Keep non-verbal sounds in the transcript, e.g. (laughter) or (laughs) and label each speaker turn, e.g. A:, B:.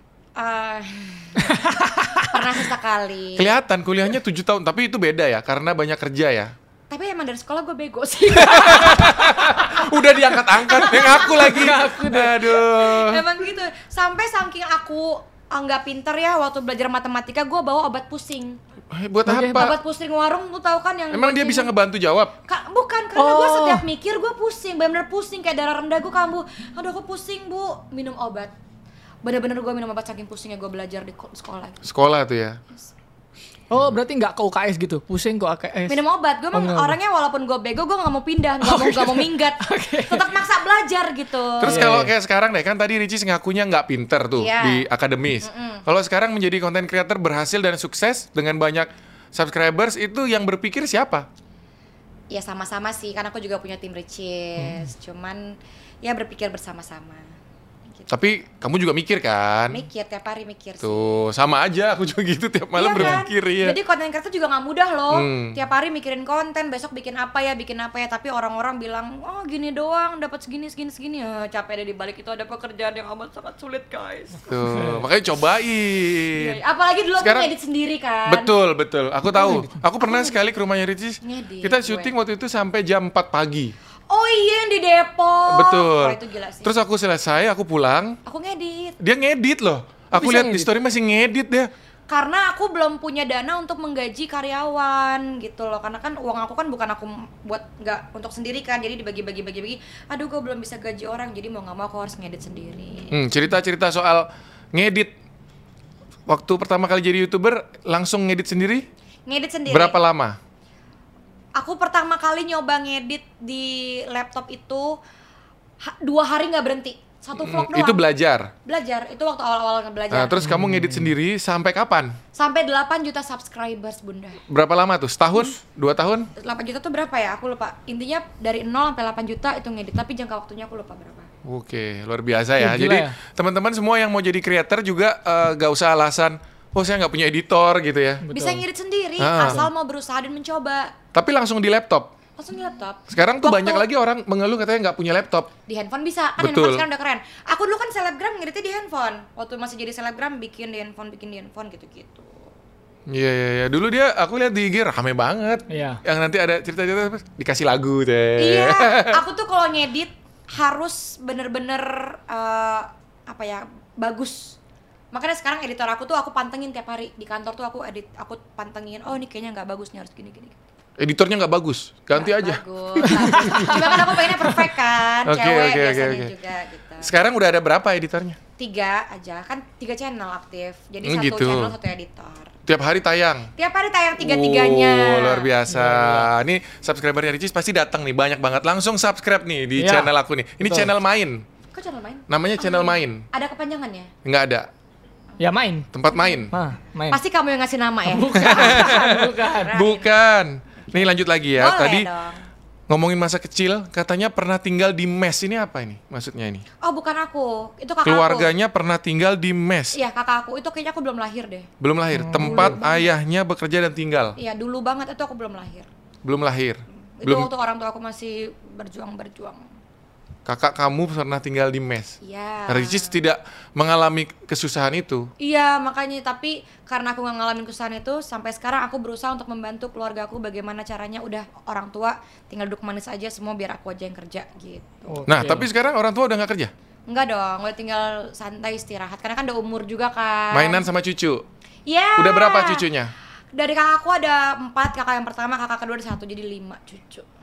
A: Ah, pernah sesekali
B: Kelihatan kuliahnya 7 tahun, tapi itu beda ya karena banyak kerja ya.
A: tapi emang dari sekolah gue bego
B: (laughs)
A: sih
B: Udah diangkat-angkat, yang aku lagi. Aduh.
A: emang gitu sampai saking aku ah, nggak pinter ya waktu belajar matematika gue bawa obat pusing
B: Eh, Buat
C: Oke,
B: apa?
A: obat pusing warung lu tahu kan yang
B: Emang dia bisa ngebantu jawab?
A: Ka- bukan karena gue
C: Oh.
A: setiap mikir gue pusing bener-bener pusing kayak darah rendah gue kambuh aduh aku pusing bu minum obat bener-bener gue minum obat saking pusingnya gue belajar di ko- sekolah
B: Sekolah tuh ya.
C: Oh berarti nggak ke UKS gitu? Pusing ke UKS.
A: minum obat gue emang
C: Oh, minum obat.
A: orangnya walaupun gue bego gue nggak mau pindah nggak mau nggak mau minggat
B: (laughs)
A: tetap maksa belajar gitu
B: Oh, iya. Terus
C: Iya,
B: kalau
C: iya.
B: kayak sekarang deh kan tadi Ricis ngakunya nggak pinter tuh
A: Iya.
B: di akademis. Kalau sekarang menjadi konten creator berhasil dan sukses dengan banyak subscribers itu yang berpikir siapa?
A: ya sama-sama sih karena aku juga punya tim
B: Hmm.
A: Ricis cuman ya berpikir bersama-sama gitu.
B: Tapi kamu juga mikir kan?
A: mikir tiap hari mikir sih
B: Tuh, sama aja aku juga gitu tiap malam
A: Iya kan?
B: berpikir ya.
A: Jadi konten kreator juga nggak mudah loh.
B: Hmm.
A: Tiap hari mikirin konten, besok bikin apa ya, bikin apa ya. Tapi orang-orang bilang, oh gini doang, dapat segini, segini, segini. Ya, capek deh dibalik itu ada pekerjaan yang amat sangat sulit guys.
B: Tuh, makanya
A: Iya,
B: cobain.
A: Apalagi dulu
B: Iya. Sekarang-
A: aku ngedit sendiri kan. gitu. Oh.
B: Betul, betul. Aku tahu. Aku pernah sekali ke rumahnya Ricis.
A: Ngedit
B: Kita
A: gue.
B: syuting waktu itu sampai jam 4 pagi.
A: Oh iya yang di Depok.
B: Betul.
A: Wah, itu gila sih.
B: Terus aku selesai, aku pulang.
A: aku ngedit.
B: Dia ngedit loh. Aku
C: Bisa
B: lihat di
C: ngedit?
B: story masih ngedit dia.
A: karena aku belum punya dana untuk menggaji karyawan gitu loh karena kan uang aku kan bukan aku m- buat nggak untuk sendiri kan jadi dibagi-bagi bagi-bagi aduh gue belum bisa gaji orang jadi mau nggak mau aku harus ngedit sendiri
B: Hmm, cerita-cerita soal ngedit. Waktu pertama kali jadi YouTuber langsung ngedit sendiri?
A: ngedit sendiri
B: Berapa lama?
A: aku pertama kali nyoba ngedit di laptop itu ha- dua hari nggak berhenti Satu vlog doang.
B: Hmm, Itu belajar.
A: belajar. Hmm. Itu waktu awal-awal ngebelajar.
B: Nah, terus kamu ngedit sendiri sampai kapan?
A: Sampai 8 juta subscribers, Bunda.
B: Berapa lama tuh?
A: Hmm.
B: Setahun? Dua tahun?
A: 8 juta tuh berapa ya? Aku lupa. Intinya dari 0 sampai 8 juta itu ngedit, tapi jangka waktunya aku lupa berapa.
B: Oke, luar biasa ya.
C: Ih, gila
B: jadi
C: ya.
B: teman-teman semua yang mau jadi creator juga eh, gak usah alasan, oh saya nggak punya editor gitu ya.
A: Bisa ngedit sendiri
B: Ah.
A: asal mau berusaha dan mencoba.
B: Tapi langsung di laptop.
A: Langsung di laptop.
B: Sekarang tuh
A: Waktu
B: banyak lagi orang mengeluh katanya nggak punya laptop.
A: Di handphone bisa, kan
B: Betul.
A: handphone sekarang udah keren. Aku dulu kan selebgram ngeditnya di handphone. Waktu masih jadi selebgram bikin di handphone, bikin di handphone gitu-gitu.
B: Iya iya iya. Dulu dia aku lihat di IG rame banget.
C: Iya.
B: Yang nanti ada cerita-cerita apa, dikasih lagu deh. (laughs)
A: Iya, aku tuh kalau ngedit harus bener-bener eh, apa ya bagus. Makanya sekarang editor aku tuh aku pantengin tiap hari di kantor tuh aku edit, aku pantengin. Oh ini kayaknya nggak bagus nih harus gini gini.
B: Editornya nggak bagus. Ganti
A: Nggak
B: aja.
A: Bagus. bagus. Cuma kan aku pengennya perfect kan,
B: (laughs) Oke,
A: cewek
B: oke, oke,
A: biasanya
B: oke.
A: juga gitu.
B: Sekarang udah ada berapa editornya?
A: Tiga aja kan tiga channel aktif, jadi
B: Hmm,
A: satu
B: gitu.
A: channel satu editor.
B: Tiap hari tayang.
A: Tiap hari tayang tiga tiganya.
B: Oh, luar biasa.
C: Iya,
B: Ini subscribernya Ricis pasti datang nih banyak banget. Langsung subscribe nih di
C: Iya.
B: channel aku nih. Ini
C: Betul.
B: channel main.
A: Kok channel main?
B: Namanya channel main.
A: Ada kepanjangannya?
B: Nggak ada.
C: Ya main.
B: Tempat main. Eh.
C: Hah, main. (laughs)
A: Pasti kamu yang ngasih nama ya.
C: Bukan.
B: Bukan. Nih lanjut lagi ya.
A: Boleh
B: Tadi
A: dong.
B: ngomongin masa kecil, katanya pernah tinggal di mes ini apa ini? Maksudnya ini.
A: Oh bukan aku, itu kakak aku.
B: Keluarganya pernah tinggal di mes.
A: Iya Hmm. kakak aku, itu kayaknya aku belum lahir deh.
B: Belum lahir. Tempat ayahnya bekerja dan tinggal.
A: Iya dulu banget itu aku belum lahir.
B: Belum lahir.
A: Itu
B: Belum
A: waktu orang tua aku masih berjuang berjuang.
B: kakak kamu pernah tinggal di mes.
A: Iya.
B: Nah, Ricis tidak mengalami kesusahan itu.
A: Iya makanya tapi karena aku nggak ngalamin kesusahan itu sampai sekarang aku berusaha untuk membantu keluarga aku bagaimana caranya udah orang tua tinggal duduk manis aja semua biar aku aja yang kerja gitu.
C: Oke.
B: Nah, tapi sekarang orang tua udah nggak kerja.
A: Enggak dong, udah tinggal santai istirahat karena kan udah umur juga kan.
B: Mainan sama cucu.
A: Iya.
B: Udah berapa cucunya?
A: Dari kakak aku ada empat, kakak yang pertama, kakak kedua ada satu, jadi lima cucu.